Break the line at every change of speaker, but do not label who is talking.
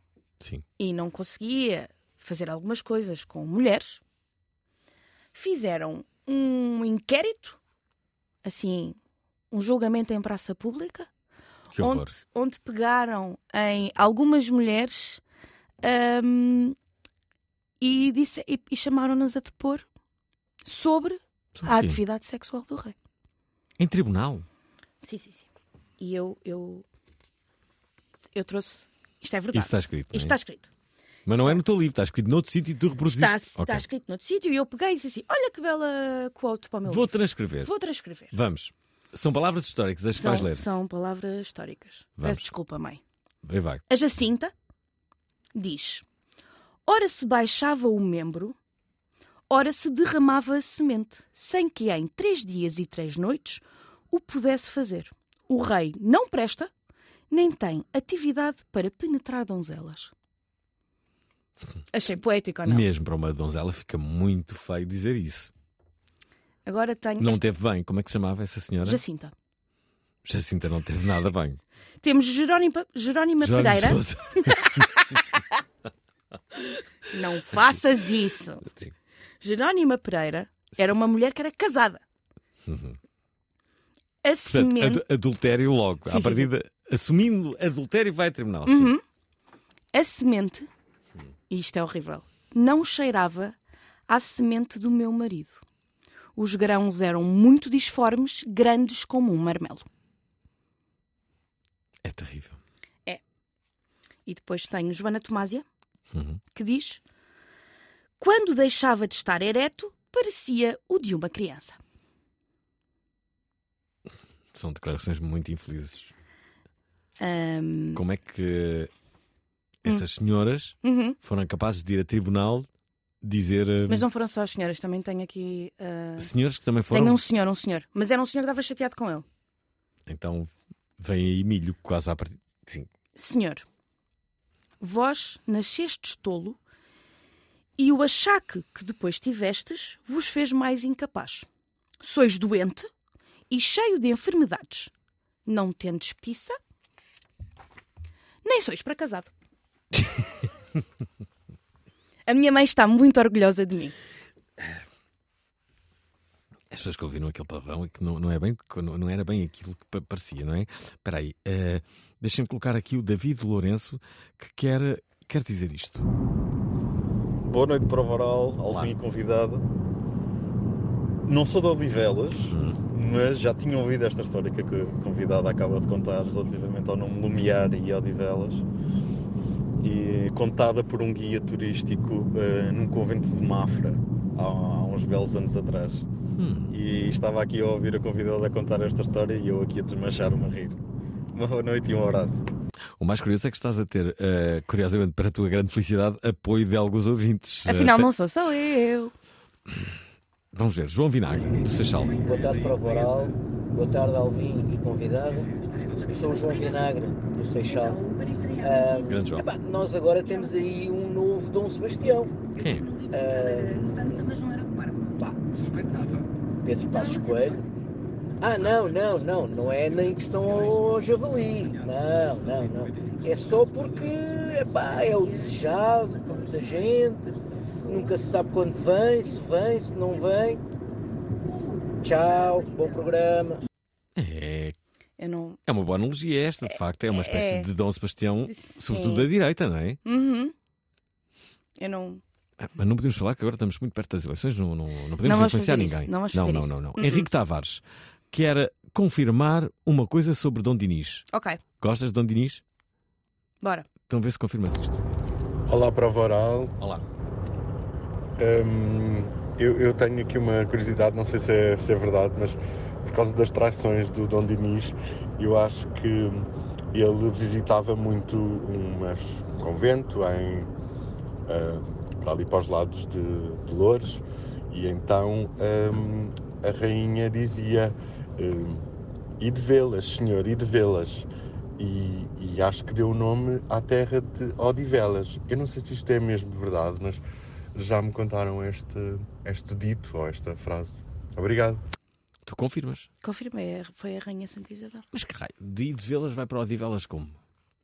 Sim.
e não conseguia fazer algumas coisas com mulheres, fizeram um inquérito, assim, um julgamento em praça pública,
Que horror.
onde, onde pegaram em algumas mulheres ahm, e, disse- e- e chamaram-nas a depor sobre
Sobre
a
quê?
atividade sexual do rei.
um Em tribunal.
Tá. Sim, sim, sim. E eu, eu, eu trouxe. Isto é verdade.
Isso está escrito, não é?
Isto está escrito.
Mas não é no teu livro, está escrito noutro sítio e tu reproduziste.
Está, está
Ok.
escrito noutro sítio e eu peguei e disse assim: Olha que bela quote para o meu
Vou
livro.
transcrever.
Vou transcrever.
Vamos. São palavras históricas, as que vais
São,
ler.
são palavras históricas.
Vamos.
Peço desculpa, mãe.
Aí vai.
A Jacinta diz: Ora se baixava o membro, ora se derramava a semente, sem que em três dias e três noites o pudesse fazer. O rei não presta, nem tem atividade para penetrar donzelas. Achei poético ou não?
Mesmo para uma donzela fica muito feio dizer isso.
Agora tenho.
Não
esta-
teve bem. Como é que se chamava essa senhora?
Jacinta.
Jacinta não teve nada bem.
Temos Jerónima, Jerónima
Jerónimo
Pereira.
Sousa.
Não faças isso.
Sim.
Jerónima Pereira era uma mulher que era casada. A
Portanto,
semente,
adu- adultério logo.
Sim,
à
sim,
partida, assumindo adultério, vai a tribunal. sim.
Uhum. a semente, e isto é horrível, não cheirava à semente do meu marido. Os grãos eram muito disformes, grandes como um marmelo.
É terrível.
E depois tenho Joana Tomásia,
Uhum.
que diz: Quando deixava de estar ereto, parecia o de uma criança.
São declarações muito infelizes.
Ahm, Hum.
Como é que essas senhoras
Uhum.
foram capazes de ir a tribunal dizer. eh,
Mas não foram só as senhoras, também tenho aqui. ah,
Senhores que também foram.
Tenho um senhor, um senhor. Mas era um senhor que estava chateado com ele.
Então vem aí milho quase à partida. Sim.
Senhor, vós nascestes tolo e o achaque que depois tivestes vos fez mais incapaz. Sois doente e cheio de enfermidades. Não tendes pissa, nem sois para casado. A minha mãe está muito orgulhosa de mim.
As pessoas que ouviram aquele palavrão é que não, não, é bem, não, não era bem aquilo que pa- parecia, não é? Espera aí, eh, deixem-me colocar aqui o David Lourenço que quer, quer dizer isto.
Boa noite, Provaral, Alvin convidado. Não sou de Odivelas, mas já tinha ouvido esta história que a co- convidada acaba de contar relativamente ao nome Lumiar e Odivelas. E contada por um guia turístico eh, num convento de Mafra, há, há uns belos anos atrás. E estava aqui a ouvir a convidada a contar esta história e eu aqui a desmanchar-me a rir. Uma boa noite e um abraço.
O mais curioso é que estás a ter, eh, curiosamente, para a tua grande felicidade, apoio de alguns ouvintes.
Afinal,
Eh,
não sou só eu.
Vamos ver, João Vinagre, do Seixal.
Boa tarde para o Voral, boa tarde Alvin e convidado. Eu sou o João Vinagre, do Seixal. Ah,
Grande João.
epá, nós agora temos aí um novo Dom Sebastião.
Quem?
Ah, pá, Pedro Passos Coelho. Ah, não, não, não, não é nem questão ao javali. Não, não, não. É só porque epá, é o desejado por muita gente. Nunca se sabe quando vem, se vem, se não vem. Tchau, bom programa.
É,
Eu não.
é uma boa analogia esta, de facto. É uma espécie
é.
de Dom Sebastião,
Sim.
sobretudo da direita, não é?
Uhum. Eu não.
Ah, Mas não podemos falar que agora estamos muito perto das eleições, não, não, não
Não
podemos
vamos
influenciar
fazer isso,
ninguém.
não vamos
não,
fazer
não,
isso. Uhum.
não, não.
Mm-mm.
Henrique Tavares quer confirmar uma coisa sobre Dom Dinis.
Ok,
Gostas de Dom Dinis?
bora.
Então vê se confirmas isto.
Olá, Prova Oral.
Olá.
eu, eu tenho aqui uma curiosidade, não sei se é, se é verdade, mas por causa das traições do Dom Dinis, eu acho que ele visitava muito umas- um convento em, ah, para ali para os lados de, de Loures e então hum, a rainha dizia hum, "Ide vê-las, senhor, ide vê-las e, e acho que deu o nome à terra de Odivelas. Eu não sei se isto é mesmo verdade, mas já me contaram este, este dito ou esta frase. Obrigado.
Tu confirmas.
Confirmei, é- foi a Rainha Santa Isabel.
Mas que raio? De Velas vai para Odivelas como?